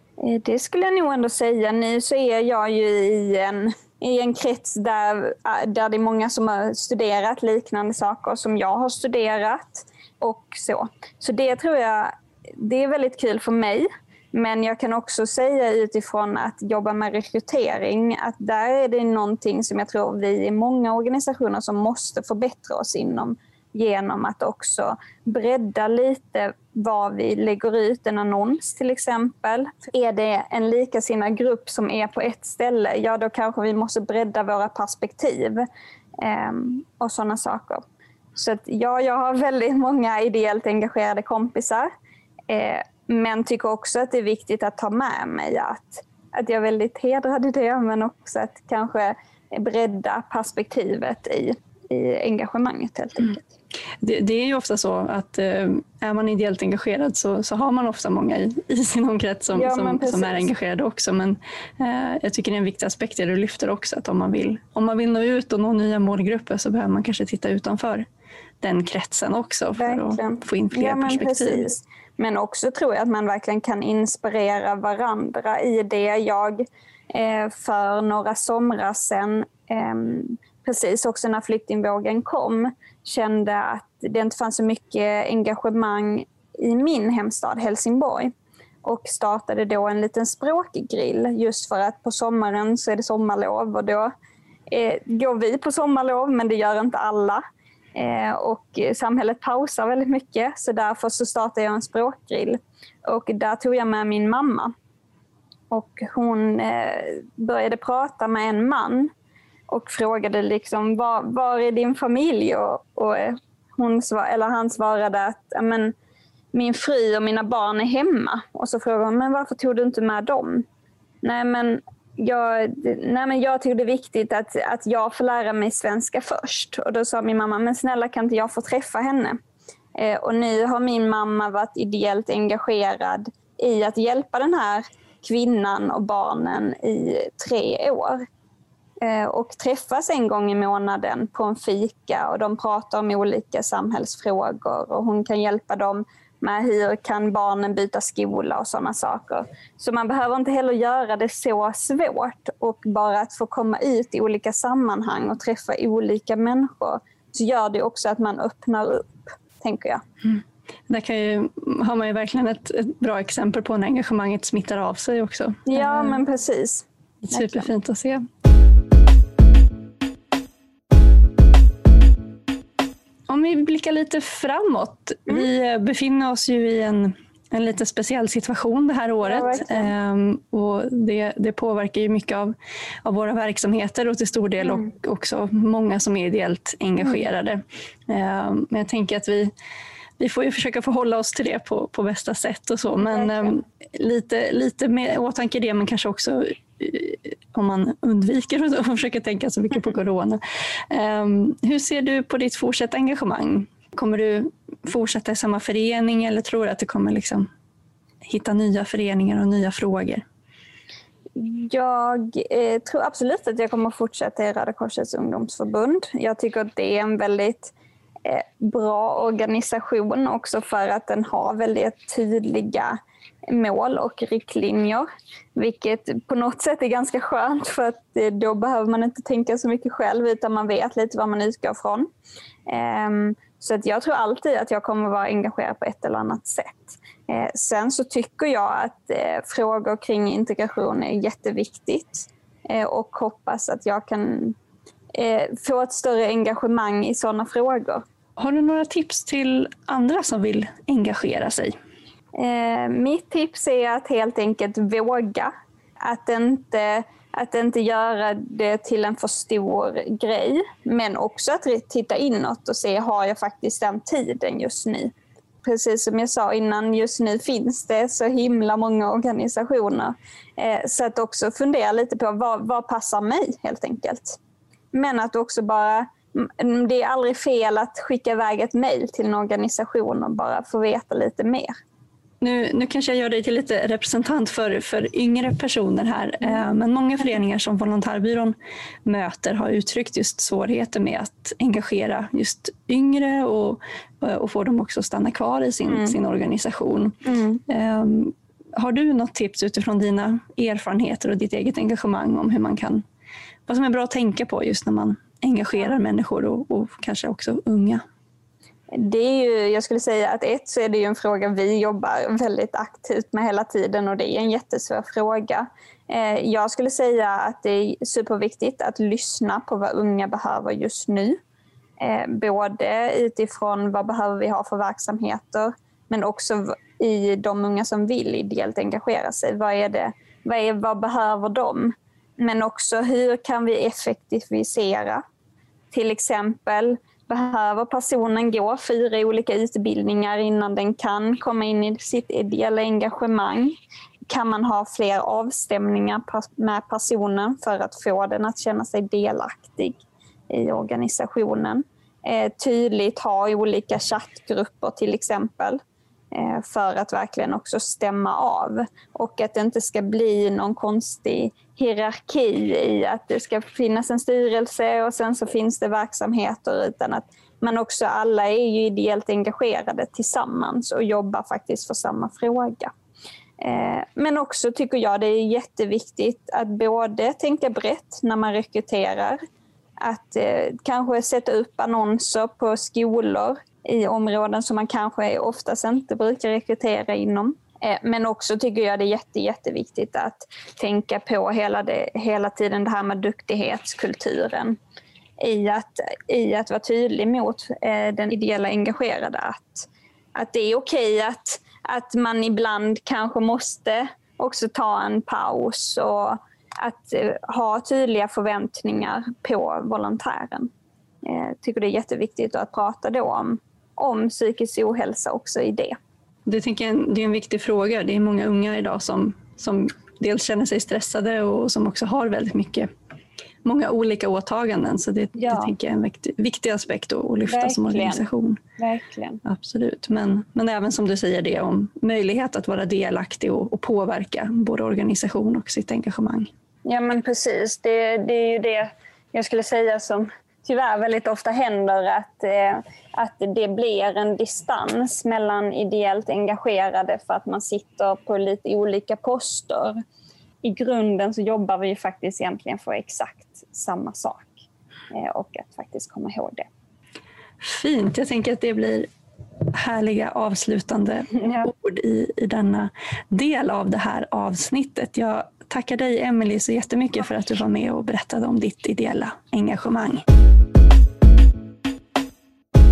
Eh, det skulle jag nog ändå säga. Nu så är jag ju i en, i en krets där, eh, där det är många som har studerat liknande saker som jag har studerat. och Så Så det tror jag det är väldigt kul för mig. Men jag kan också säga utifrån att jobba med rekrytering att där är det någonting som jag tror vi i många organisationer som måste förbättra oss inom genom att också bredda lite vad vi lägger ut, en annons till exempel. Är det en likasinnad grupp som är på ett ställe, ja då kanske vi måste bredda våra perspektiv eh, och sådana saker. Så att, ja, jag har väldigt många ideellt engagerade kompisar. Eh, men tycker också att det är viktigt att ta med mig att, att jag är väldigt hedrad i det, men också att kanske bredda perspektivet i, i engagemanget helt mm. enkelt. Mm. Det, det, är ju ofta så att eh, är man ideellt engagerad så, så har man ofta många i, i sin omkrets som, ja, som, som, är engagerade också. Men eh, jag tycker det är en viktig aspekt det du lyfter också, att om man, vill, om man vill nå ut och nå nya målgrupper så behöver man kanske titta utanför den kretsen också för Verkligen. att få in fler ja, perspektiv. Precis. Men också tror jag att man verkligen kan inspirera varandra i det. Jag eh, för några somrar sedan, eh, precis också när flyktingvågen kom, kände att det inte fanns så mycket engagemang i min hemstad Helsingborg och startade då en liten språkgrill just för att på sommaren så är det sommarlov och då eh, går vi på sommarlov men det gör inte alla. Eh, och samhället pausar väldigt mycket så därför så startade jag en språkgrill. Och där tog jag med min mamma. Och hon eh, började prata med en man och frågade liksom var, var är din familj? Och, och eh, hon svar, eller han svarade att men, min fru och mina barn är hemma. Och så frågade hon men varför tog du inte med dem? Nej men jag, nej men jag tyckte det är viktigt att, att jag får lära mig svenska först. Och Då sa min mamma, men snälla kan inte jag få träffa henne? Eh, och nu har min mamma varit ideellt engagerad i att hjälpa den här kvinnan och barnen i tre år. Eh, och träffas en gång i månaden på en fika och de pratar om olika samhällsfrågor och hon kan hjälpa dem med hur kan barnen byta skola och sådana saker. Så man behöver inte heller göra det så svårt och bara att få komma ut i olika sammanhang och träffa olika människor så gör det också att man öppnar upp, tänker jag. Mm. Där kan ju, har man ju verkligen ett, ett, bra exempel på när engagemanget smittar av sig också. Ja, eh, men precis. Superfint att se. Om vi blickar lite framåt. Mm. Vi befinner oss ju i en, en lite speciell situation det här året. Ja, ehm, och det, det, påverkar ju mycket av, av våra verksamheter och till stor del mm. och, också många som är ideellt engagerade. Mm. Ehm, men jag tänker att vi vi får ju försöka förhålla oss till det på, på bästa sätt och så. Men um, lite, lite med åtanke det, men kanske också om man undviker att försöka tänka så mycket på corona. Um, hur ser du på ditt fortsatta engagemang? Kommer du fortsätta i samma förening eller tror du att du kommer liksom hitta nya föreningar och nya frågor? Jag eh, tror absolut att jag kommer fortsätta i Röda Korsets ungdomsförbund. Jag tycker att det är en väldigt eh, Eh, bra organisation också för att den har väldigt tydliga mål och riktlinjer. Vilket på något sätt är ganska skönt för att eh, då behöver man inte tänka så mycket själv utan man vet lite vad man utgår från. Ehm, så att jag tror alltid att jag kommer vara engagerad på ett eller annat sätt. Eh, sen så tycker jag att frågor kring integration är jätteviktigt och hoppas att jag kan få ett större engagemang i sådana frågor. Har du några tips till andra som vill engagera sig? Eh, mitt tips är att helt enkelt våga. Att inte, att inte göra det till en för stor grej. Men också att titta inåt och se, har jag faktiskt den tiden just nu? Precis som jag sa innan, just nu finns det så himla många organisationer. Eh, så att också fundera lite på vad, vad passar mig helt enkelt. Men att också bara det är aldrig fel att skicka iväg ett mejl till en organisation och bara få veta lite mer. Nu, nu kanske jag gör dig till lite representant för, för yngre personer här, mm. men många föreningar som Volontärbyrån möter har uttryckt just svårigheter med att engagera just yngre och, och få dem också att stanna kvar i sin, mm. sin organisation. Mm. Um, har du något tips utifrån dina erfarenheter och ditt eget engagemang om hur man kan, vad som är bra att tänka på just när man engagerar människor och, och kanske också unga? Det är ju, jag skulle säga att ett så är det ju en fråga vi jobbar väldigt aktivt med hela tiden och det är en jättesvår fråga. Eh, jag skulle säga att det är superviktigt att lyssna på vad unga behöver just nu. Eh, både utifrån vad behöver vi ha för verksamheter men också i de unga som vill ideellt engagera sig. Vad, är det, vad, är, vad behöver de? Men också hur kan vi effektivisera? Till exempel behöver personen gå fyra olika utbildningar innan den kan komma in i sitt ideella engagemang? Kan man ha fler avstämningar med personen för att få den att känna sig delaktig i organisationen? Eh, tydligt ha olika chattgrupper till exempel Eh, för att verkligen också stämma av. Och att det inte ska bli någon konstig hierarki i att det ska finnas en styrelse och sen så finns det verksamheter utan att man också alla är ju ideellt engagerade tillsammans och jobbar faktiskt för samma fråga. Eh, men också tycker jag det är jätteviktigt att både tänka brett när man rekryterar, att eh, kanske sätta upp annonser på skolor i områden som man kanske oftast inte brukar rekrytera inom. Eh, men också tycker jag det är jätte, jätteviktigt att tänka på hela, det, hela tiden det här med duktighetskulturen. I att, i att vara tydlig mot eh, den ideella engagerade. Att, att det är okej okay att, att man ibland kanske måste också ta en paus och att eh, ha tydliga förväntningar på volontären. Jag tycker det är jätteviktigt att prata då om, om psykisk ohälsa också i det. Det, tänker jag, det är en viktig fråga. Det är många unga idag som, som dels känner sig stressade och som också har väldigt mycket många olika åtaganden. Så det, ja. det tänker jag är en viktig, viktig aspekt att lyfta Verkligen. som organisation. Verkligen. Absolut. Men, men även som du säger det om möjlighet att vara delaktig och, och påverka både organisation och sitt engagemang. Ja men precis. Det, det är ju det jag skulle säga som tyvärr väldigt ofta händer att, eh, att det blir en distans mellan ideellt engagerade för att man sitter på lite olika poster. I grunden så jobbar vi faktiskt egentligen för exakt samma sak eh, och att faktiskt komma ihåg det. Fint, jag tänker att det blir härliga avslutande ja. ord i, i denna del av det här avsnittet. Jag tackar dig Emelie så jättemycket för att du var med och berättade om ditt ideella engagemang.